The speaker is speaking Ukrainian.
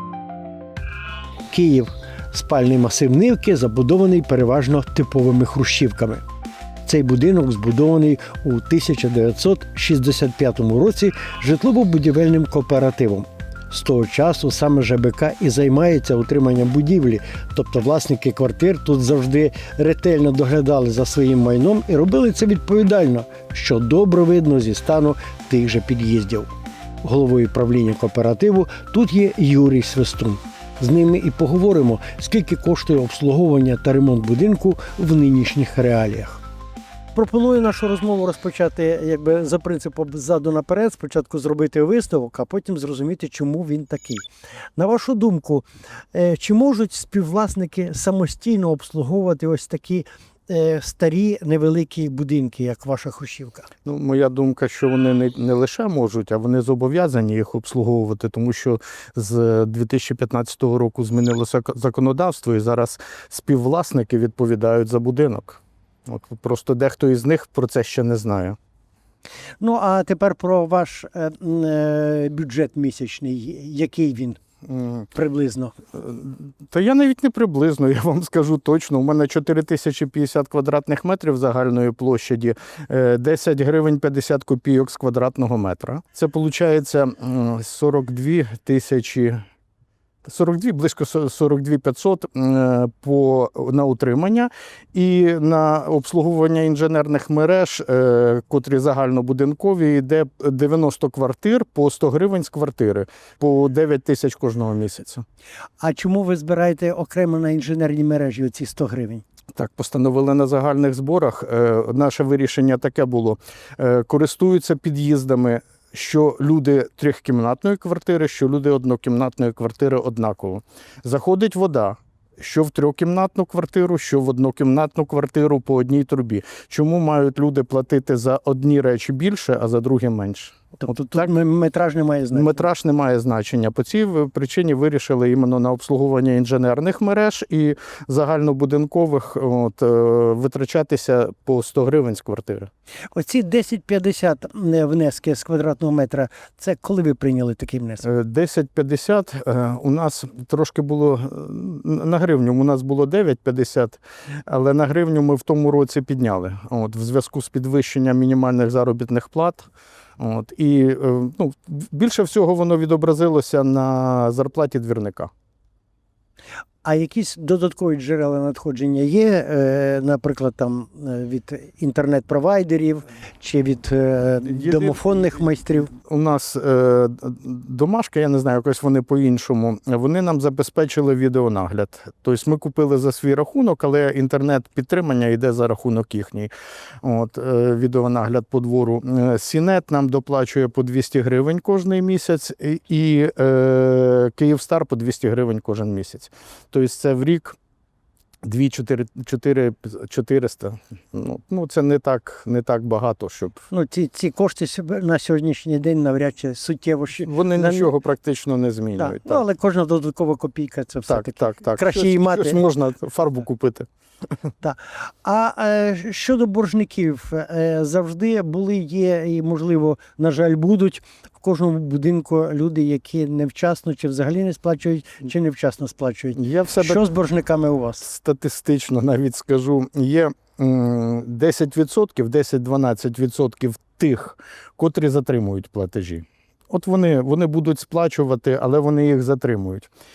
Київ. Спальний масив Нивки забудований переважно типовими хрущівками. Цей будинок збудований у 1965 році житлово-будівельним кооперативом. З того часу саме ЖБК і займається утриманням будівлі, тобто власники квартир тут завжди ретельно доглядали за своїм майном і робили це відповідально, що добре видно зі стану тих же під'їздів. Головою правління кооперативу тут є Юрій Свистун. З ними і поговоримо, скільки коштує обслуговування та ремонт будинку в нинішніх реаліях. Пропоную нашу розмову розпочати якби за принципом ззаду наперед. Спочатку зробити висновок, а потім зрозуміти, чому він такий. На вашу думку, е, чи можуть співвласники самостійно обслуговувати ось такі е, старі невеликі будинки, як ваша хрущівка? Ну, моя думка, що вони не, не лише можуть, а вони зобов'язані їх обслуговувати, тому що з 2015 року змінилося законодавство, і зараз співвласники відповідають за будинок. От просто дехто із них про це ще не знає. Ну а тепер про ваш е, е, бюджет місячний, який він приблизно. Та я навіть не приблизно, я вам скажу точно. У мене 4050 квадратних метрів загальної площаді, е, 10 гривень 50 копійок з квадратного метра. Це виходить 42 тисячі. 42, близько 42 500 е, по, на утримання і на обслуговування інженерних мереж, е, котрі загальнобудинкові, йде 90 квартир по 100 гривень з квартири, по 9 тисяч кожного місяця. А чому ви збираєте окремо на інженерні мережі оці 100 гривень? Так, постановили на загальних зборах. Е, Наше вирішення таке було: користуються під'їздами, що люди трьохкімнатної квартири, що люди однокімнатної квартири однаково. Заходить вода. Що в трьохкімнатну квартиру, що в однокімнатну квартиру по одній трубі. Чому мають люди платити за одні речі більше, а за другі менше? Тобто тут метраж не має значення. Метраж не має значення. По цій причині вирішили іменно на обслуговування інженерних мереж і загальнобудинкових от, е, витрачатися по 100 гривень з квартири. Оці 10-50 внески з квадратного метра. Це коли ви прийняли такий внесок? Е, 10,50 е, у нас трошки було е, на гривню. У нас було 9,50, але на гривню ми в тому році підняли. От, в зв'язку з підвищенням мінімальних заробітних плат. От, і е, ну, більше всього воно відобразилося на зарплаті двірника. А якісь додаткові джерела надходження є, е, наприклад, там е, від інтернет-провайдерів чи від е, домофонних майстрів? У нас домашка, я не знаю, якось вони по-іншому. Вони нам забезпечили відеонагляд. Тобто ми купили за свій рахунок, але інтернет-підтримання йде за рахунок їхній. От, відеонагляд по двору. Сінет нам доплачує по 200 гривень кожний місяць, і- Київстар по 200 гривень кожен місяць. Тобто це в рік 2 4, 4, 400. Ну, ну, це не так, не так багато, щоб. Ну, ці, ці кошти на сьогоднішній день навряд чи суттєво. Вони На- нічого практично не Так, змінюють. ну, але кожна додаткова копійка це все Так, так, так. краще щось, мати. Щось можна фарбу купити. А е, щодо боржників, е, завжди були, є і, можливо, на жаль, будуть в кожному будинку люди, які невчасно чи взагалі не сплачують, чи невчасно сплачують. Я в себе Що з боржниками у вас? статистично навіть скажу, є м, 10%, 10-12% тих, котрі затримують платежі. От вони, вони будуть сплачувати, але вони їх затримують.